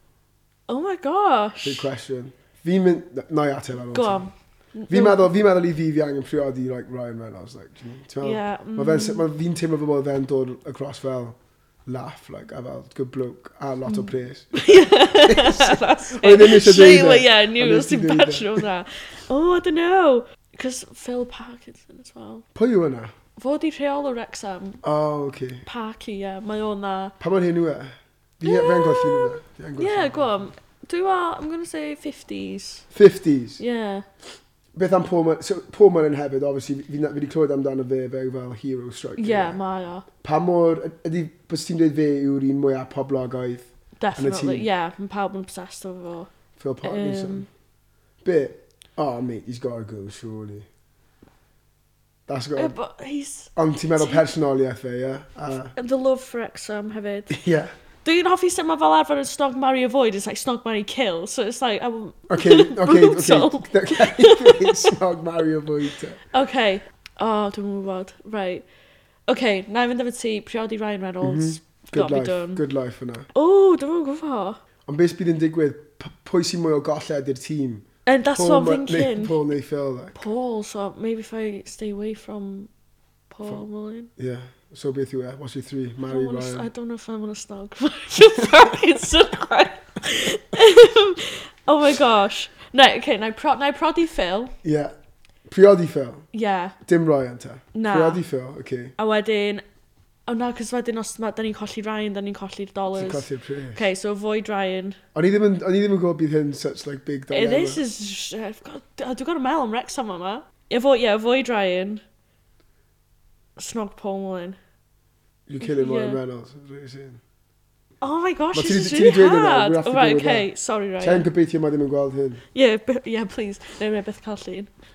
oh my gosh. Big question. Fi'n mynd... Na i ateb ar ôl Go ti. on. Fi'n meddwl, fi'n meddwl i fi fi angen priodi like Ryan Reynolds. Like, do you know? Ti'n meddwl? Yeah, mm. Mae fe'n sy- ma' fi'n teimlo fel bod fe'n dod across fel laugh, like, a fel good bloke, a lot Mm. o pres. O'n i ddim eisiau dweud Shayla, e. yeah, O'n i knew us ddim ti'n eisiau dweud basio hwnna. Oh, I don't know. Cos Phil Parkinson as well. Pwy yw yna? Fod i rheol o Wrexham, O, oh, okay. Parky, ie, yeah, mae o'n na. Pa mor hyn yw e? Fi Yym, fe'n golli nhw. e. Fi yn golli Yeah, nhw. go on. Dwi wa, I'm gonna say 50s. 50s. Yeah. Beth am Paul Mullen, so Paul Mullen hefyd, obviously, fi'n fi wedi clywed amdano fe fel fel hero striker. Ie, yeah, mae o. Pa mor, ydy, bys ti'n dweud fe yw'r un mwyaf poblogaidd Definitely, ie. Yeah, mae pawb yn obsessed efo fo. Phil Parkinson? Um, Bit. Oh, mate, he's got to go, surely. That's got Yeah, to... but e, he's... Ond ti'n meddwl ti- personoliaeth fe, ie? A- And the love for Exum hefyd. Ie. Dwi'n hoffi sut mae fel arfer yn snog marry avoid, it's like snog marry kill, so it's like... I'm... Okay, okay, okay. Brutal. Okay, snog Mario Bwyta. Okay. Oh, dwi'n gwybod. Right. Okay, na i fynd efo ti, priodi Ryan Reynolds. Mm-hmm. Good Gotta be life, done. Oh, good life yna. O, dwi'n gwybod. Ond beth bydd yn digwydd, p- pwy sy'n mwy o golled i'r tîm? And that's what I'm Ma- neu- thinking. Paul. Paul neu Phil, like. so maybe if I stay away from Paul From- Mullin. Yeah. So beth yw e? What's your three? I Mary don't, wanna, I Ryan. don't know if I want to snog Phil Parkinson. Um, oh my gosh. No, okay, na i, pro, na i prodi Phil. Yeah. Priodi Phil. Yeah. Dim Ryan ta. Na. Priodi Phil, okay. A wedyn... O na, cos wedyn os ma, da ni'n colli Ryan, da ni'n colli'r Ti'n dollars. colli'r pres. Okay, so avoid Ryan. O'n i ddim yn, o'n i ddim yn gwybod bydd hyn such like big Eh, dilemma. This is... I've got, I've got a mail am Wrexham yma. Avoid, yeah, avoid Ryan. Snog Paul Mullin. You're killing Ryan Yeah. Reynolds. that's what you're saying. Oh my gosh, But this ti- is ti really di dweud hwnna, hard. we'll have to Oh, right, deal with okay, sorry Ten Ryan. gobeithio mae ddim yn gweld hyn. Yeah, b- yeah, please. No, no, Beth Callin.